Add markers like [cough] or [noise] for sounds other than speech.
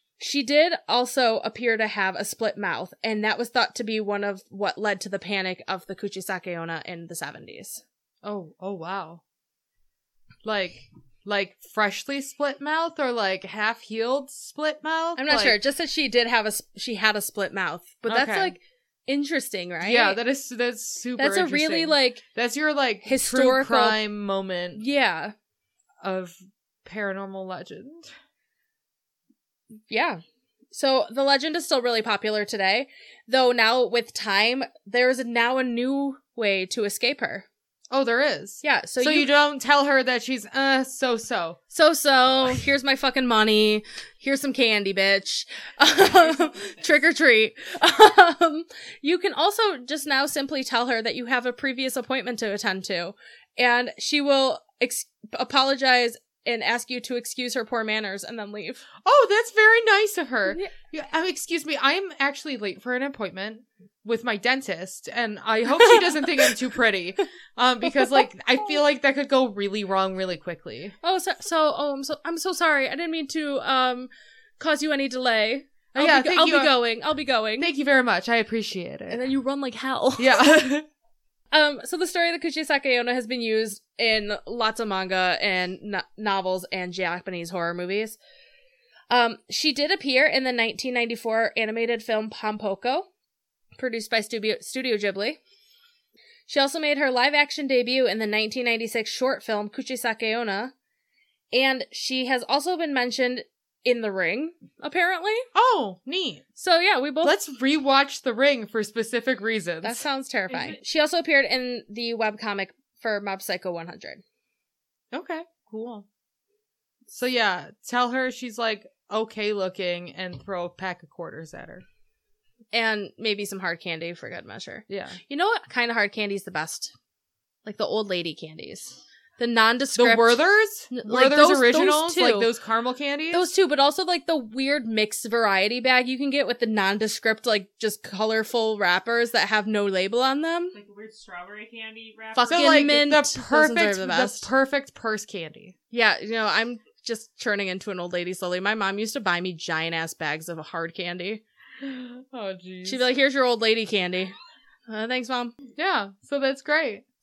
She did also appear to have a split mouth and that was thought to be one of what led to the panic of the Kuchisake Onna in the 70s. Oh, oh wow. Like like freshly split mouth or like half healed split mouth? I'm not Like- sure, just that she did have a sp- she had a split mouth, but that's Okay. like interesting, right? Yeah, that is that's super that's a really interesting. like that's your like historical historical- crime moment yeah. of paranormal legend. Yeah. So the legend is still really popular today, though now with time, there's now a new way to escape her. Oh, there is. Yeah. So, So, you, you, don't tell her that she's uh so so. so so here's my fucking money. Here's some candy, bitch. [laughs] Trick or treat. Um, you can also just now simply tell her that you have a previous appointment to attend to, and she will ex- apologize and ask you to excuse her poor manners and then leave. Oh, that's very nice of Mm-hmm. her. Yeah, um, excuse me, I'm actually late for an appointment with my dentist, and I hope she doesn't think I'm [laughs] too pretty, um, because like I feel like that could go really wrong really quickly. Oh, so, so oh, I'm so I'm so sorry. I didn't mean to um cause you any delay. I'll Yeah, be, go- thank I'll you. be going. I'll be going. Thank you very much. I appreciate And it. then you run like [laughs] hell. Yeah. Um. So the story of the Kuchisake Onna has been used in lots of manga and no- novels and Japanese horror movies. Um. She did appear in the 1994 animated film Pompoko, produced by Studio Studio Ghibli. She also made her live action debut in the 1996 short film Kuchisake Onna, and she has also been mentioned in The Ring, apparently. oh, neat. So yeah, we both Let's rewatch The Ring for specific reasons. That sounds terrifying. She also appeared in the webcomic for Mob Psycho 100. okay. Cool. So yeah, tell her she's like okay looking, and throw a pack of quarters at her. And maybe some hard candy for good measure. Yeah. You know what kind of hard candy's the best? Like the old lady candies. The nondescript. The Werthers, N- like Werthers those- those originals, two. like those caramel candies. Those two, but also like the weird mixed variety bag you can get with the nondescript, like just colorful wrappers that have no label on them. Like the weird strawberry candy wrap. Fuck so Fucking like mint. Those the ones perfect, are the the, best. perfect [gasps] purse candy. Yeah, you know, I'm just turning into an old lady slowly. My mom used to buy me giant ass bags of hard candy. Oh jeez. She'd be like, here's your old lady candy. Uh, thanks, mom. yeah. So that's great.